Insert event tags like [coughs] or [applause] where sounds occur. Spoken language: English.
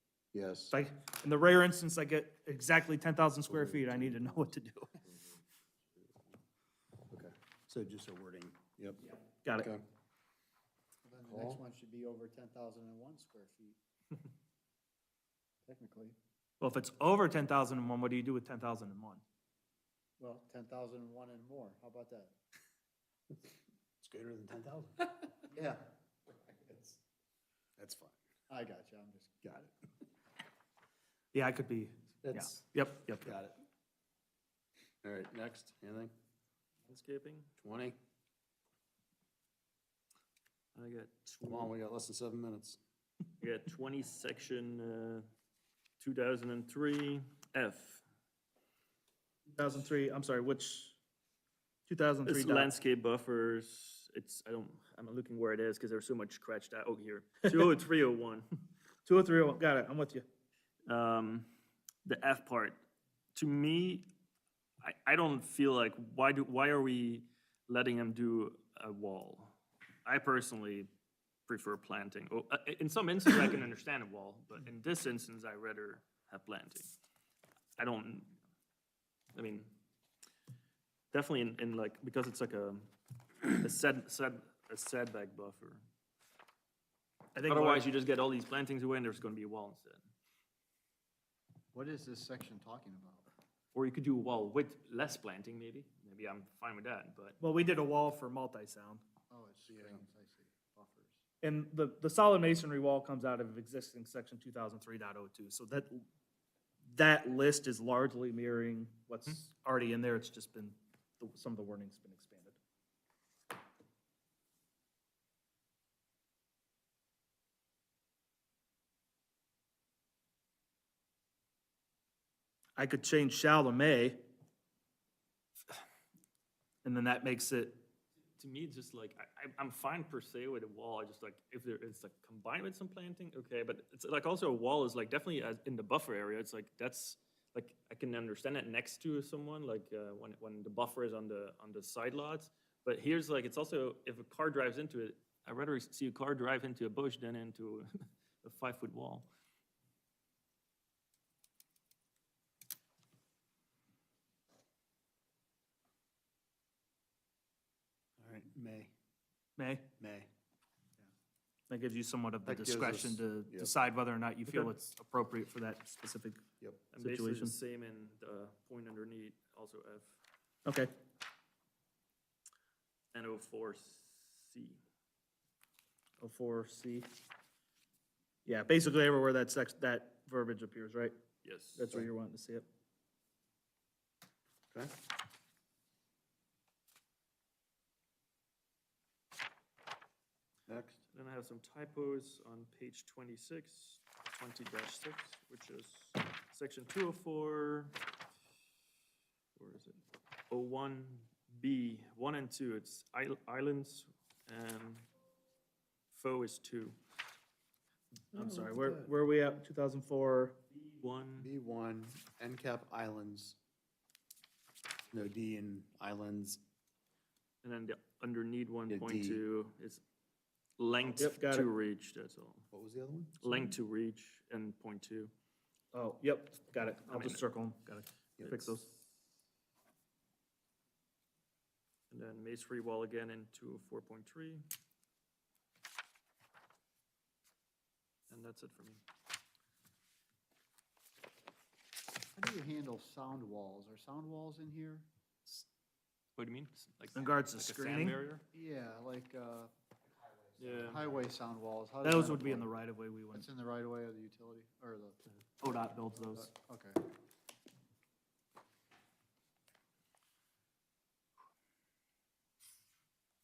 yes. like, in the rare instance I get exactly ten thousand square feet, I need to know what to do. [laughs] Okay, so just a wording, yep. Got it. Okay. Then the next Call. one should be over ten thousand and one square [laughs] feet. Technically, Well, if it's over ten thousand and one, what do you do with ten thousand and one? well, ten thousand and one and more, how about that? It's greater than ten thousand. [laughs] Yeah, That's fine, I got you, I'm just, got it. Yeah, I could be, yeah, That's, yep, yep. yep. got it. All right, next, anything? Landscaping, Twenty? I got Come on, we got less than seven minutes. We got twenty, section, uh, two thousand and three, F. Two thousand three, I'm sorry, which? Two thousand three. It's landscape buffers, it's, I don't, I'm not looking where it is, because there's so much scratched out, oh, here, two oh three oh one. Two oh three oh, got it, I'm with you. Um, the F part, to me, I, I don't feel like, why do, why are we letting them do a wall? I personally prefer planting, oh, uh, in some instances, [coughs] I can understand a wall, but in this instance, I rather have planting. I don't, I mean, definitely in, in like, because it's like a, a set, set, a setback buffer. I think Otherwise, what- you just get all these plantings away and there's gonna be a wall instead. what is this section talking about? Or you could do a wall with less planting, maybe. Maybe I'm fine with that, but Well, we did a wall for multi-sound, Oh, it's screens, I see, buffers. and the, the solid masonry wall comes out of existing section two thousand three point oh two. so that, that list is largely mirroring what's already in there, it's just been, the- some of the wording's been expanded. I could change shall to may, and then that makes it to me, it's just like, I, I- I'm fine per se with a wall. I just like, if there, it's like combined with some planting, okay, but it's like also a wall is like definitely as- in the buffer area, it's like, that's, like, I can understand that next to someone, like, uh, when, when the buffer is on the, on the side lots. But here's like, it's also, if a car drives into it, I'd rather see a car drive into a bush than into [laughs] a five-foot wall. All right, May, may. May. That gives you somewhat of the That gives discretion us- to yep. decide whether or not you feel it's appropriate for that specific. Yep. And basically situation. the same in the point underneath, also F, Okay, and O four C. oh, four, C. Yeah, basically everywhere that sex, that verbiage appears, right? Yes. That's where you're wanting to see it. Okay. Next, Then I have some typos on page 26, 20-6, which is section 204, where is it? 01B, 1 and 2, it's isl- islands, and fo is 2. I'm sorry, where, where are we at? Two thousand four? 1, B one, NCAP islands. No D in islands. and then the underneath Yeah, D. 1.2 is length Yep, got to it. reach, that's all. What was the other one? Length to reach and point two. Oh, yep, got it. I'll mean- just circle them. Got it. Fix those. And then masonry wall again in two four point three. And that's it for me. How do you handle sound walls, are sound walls in here? What do you mean? S- Like In regards to like a sand screening? barrier? Yeah, like, uh, Yeah, highway sound walls, how does Those that would be in the apply? right of way we went. That's in the right of way of the utility, or the, ODOT builds those. okay.